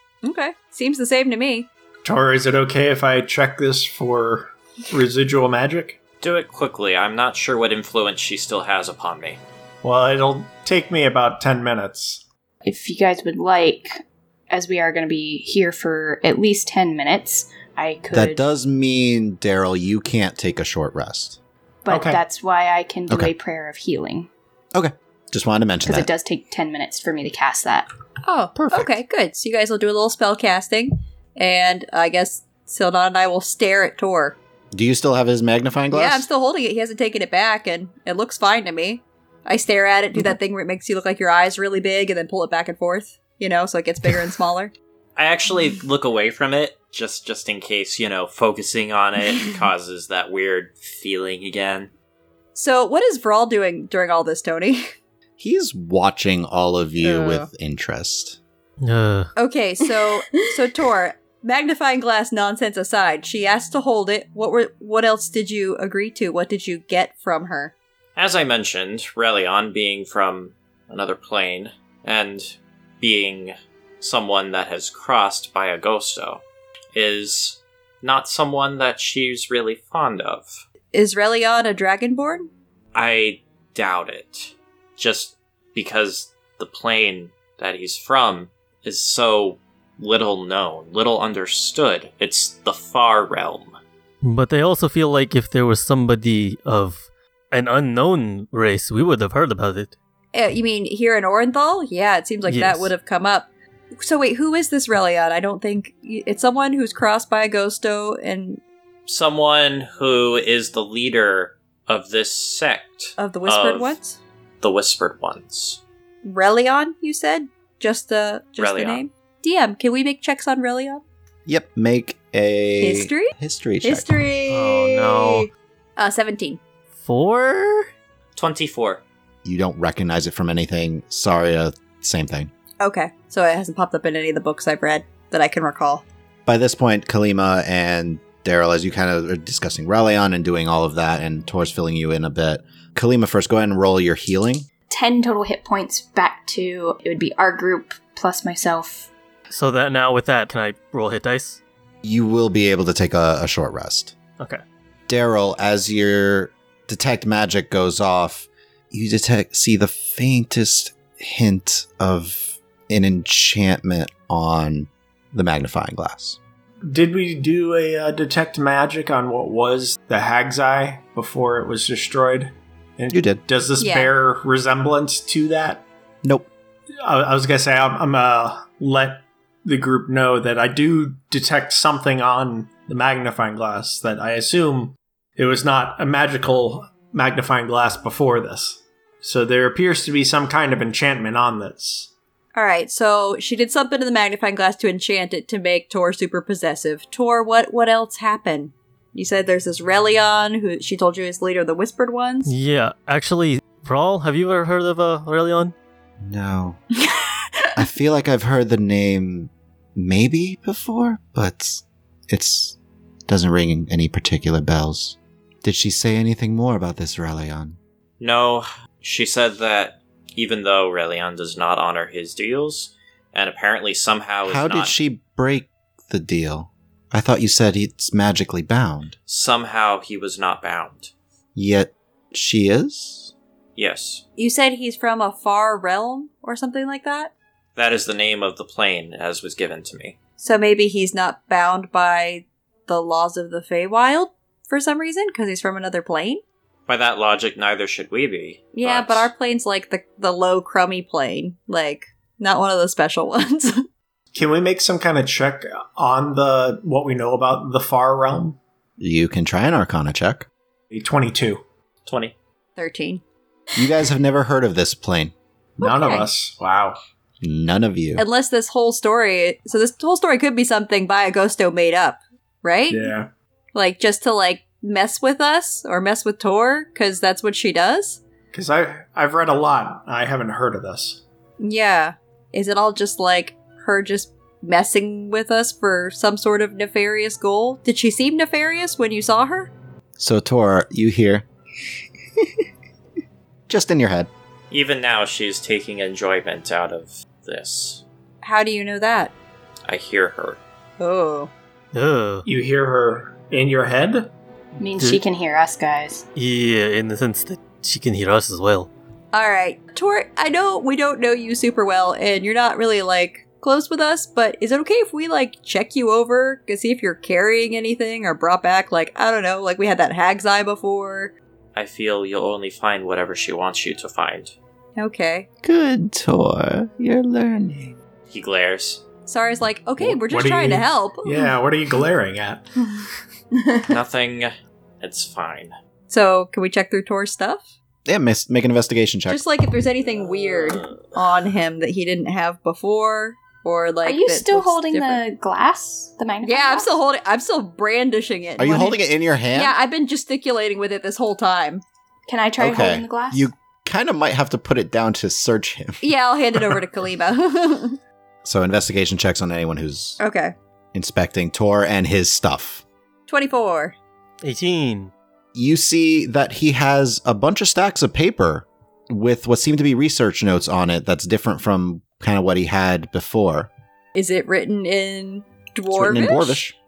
Okay, seems the same to me. Tor, is it okay if I check this for residual magic? Do it quickly. I'm not sure what influence she still has upon me. Well, it'll take me about 10 minutes. If you guys would like, as we are going to be here for at least 10 minutes, I could. That does mean, Daryl, you can't take a short rest. but Okay. that's why I can do Okay. a prayer of healing. Okay. Just wanted to mention Because that. it does take 10 minutes for me to cast that. Oh, Perfect. Okay, good. So you guys will do a little spell casting, and I guess Sildon and I will stare at Tor. Do you still have his magnifying glass? Yeah, I'm still holding it. He hasn't taken it back, and it looks fine to me. I stare at it, do that thing where it makes you look like your eyes really big, and then pull it back and forth. You know, so it gets bigger and smaller. I actually look away from it just just in case, you know, focusing on it causes that weird feeling again. So, what is Vral doing during all this, Tony? He's watching all of you Uh. with interest. Ugh. Okay, so so Tor, magnifying glass nonsense aside, she asked to hold it. What were what else did you agree to? What did you get from her? As I mentioned, Relion being from another plane and being someone that has crossed by Agosto is not someone that she's really fond of. Is Relion a dragonborn? I doubt it. Just because the plane that he's from is so little known, little understood. It's the far realm. But I also feel like if there was somebody of an unknown race, we would have heard about it. Uh, you mean here in Orenthal? Yeah, it seems like Yes. that would have come up. So wait, who is this Relion? I don't think it's someone who's crossed by Agosto and Someone who is the leader of this sect, of the Whispered Of- Ones. the Whispered Ones. Relion, you said? Just the just the Relion. name? DM, can we make checks on Relion? Yep. Make a History? History check. History. Oh, Uh 17. Four? 24. You don't recognize it from anything. Saria, same thing. Okay, so it hasn't popped up in any of the books I've read that I can recall. By this point, Kalima and Daryl, as you kind of are discussing Relion and doing all of that, and Tor's filling you in a bit. Kalima, first, go ahead and roll your healing. 10 total hit points back to it would be our group plus myself. So that now with that, can I roll hit dice? You will be able to take a, a short rest. Okay. Daryl, as your detect magic goes off, you detect see the faintest hint of an enchantment on the magnifying glass. Did we do a uh, detect magic on what was the Hag's Eye before it was destroyed? And You did. Does this Yeah. bear resemblance to that? Nope. I, I was gonna say I'm, I'm uh let the group know that I do detect something on the magnifying glass that I assume it was not a magical magnifying glass before this. So there appears to be some kind of enchantment on this. All right, so she did something to the magnifying glass to enchant it to make Tor super possessive. Tor, what what else happened? You said there's this Relion who she told you is leader of the Whispered Ones. Yeah, actually, Brawl, have you ever heard of uh, Aurelion? No. I feel like I've heard the name maybe before, but it's doesn't ring any particular bells. Did she say anything more about this Relion? No, she said that even though Relion does not honor his deals, and apparently somehow is How not- did she break the deal? I thought you said it's magically bound. somehow he was not bound. Yet she is? Yes, You said he's from a far realm or something like that. that is the name of the plane as was given to me. So maybe he's not bound by the laws of the Feywild for some reason because he's from another plane. By that logic, neither should we be. Yeah, but our plane's like the the low crummy plane, like not one of the special ones. Can we make some kind of check on the what we know about the far realm? You can try an arcana check. A 22. 20. 13. You guys have never heard of this plane. None Okay. of us. Wow. None of you. Unless this whole story, so this whole story could be something Biogosto made up, right? Yeah. Like just to like mess with us or mess with Tor, because that's what she does. Because I I've read a lot. I haven't heard of this. Yeah. Is it all just like her just messing with us for some sort of nefarious goal? Did she seem nefarious when you saw her? So, Tor, you hear. Just in your head. Even now, she's taking enjoyment out of this. How do you know that? I hear her. Oh. Ugh. You hear her in your head? Means Dude. she can hear us, guys. Yeah, in the sense that she can hear us as well. All right. Tor, I know we don't know you super well and you're not really like close with us, but is it okay if we like check you over to see if you're carrying anything or brought back like I don't know, like we had that hag's eye before. I feel you'll only find whatever she wants you to find. Okay. Good, Tor. You're learning. He glares. Sarah's like, "Okay, we're What just do trying you- to help." Yeah, what are you glaring at? Nothing. It's fine. So, can we check through Tor's stuff? Yeah, miss, make an investigation check. Uh. Just like if there's anything weird on him that he didn't have before, or like, Are you that still looks holding different. the glass? The magnifying Yeah, I'm glass? still holding. I'm still brandishing it. Are you holding it in your hand? Yeah, I've been gesticulating with it this whole time. Can I try Okay. holding the glass? You kind of might have to put it down to search him. Yeah, I'll hand it over to Kalima. So, investigation checks on anyone who's okay, inspecting Tor and his stuff. twenty-four. 18. You see that he has a bunch of stacks of paper with what seem to be research notes on it that's different from kind of what he had before. Is it written in It's dwarvish? written in Dwarvish.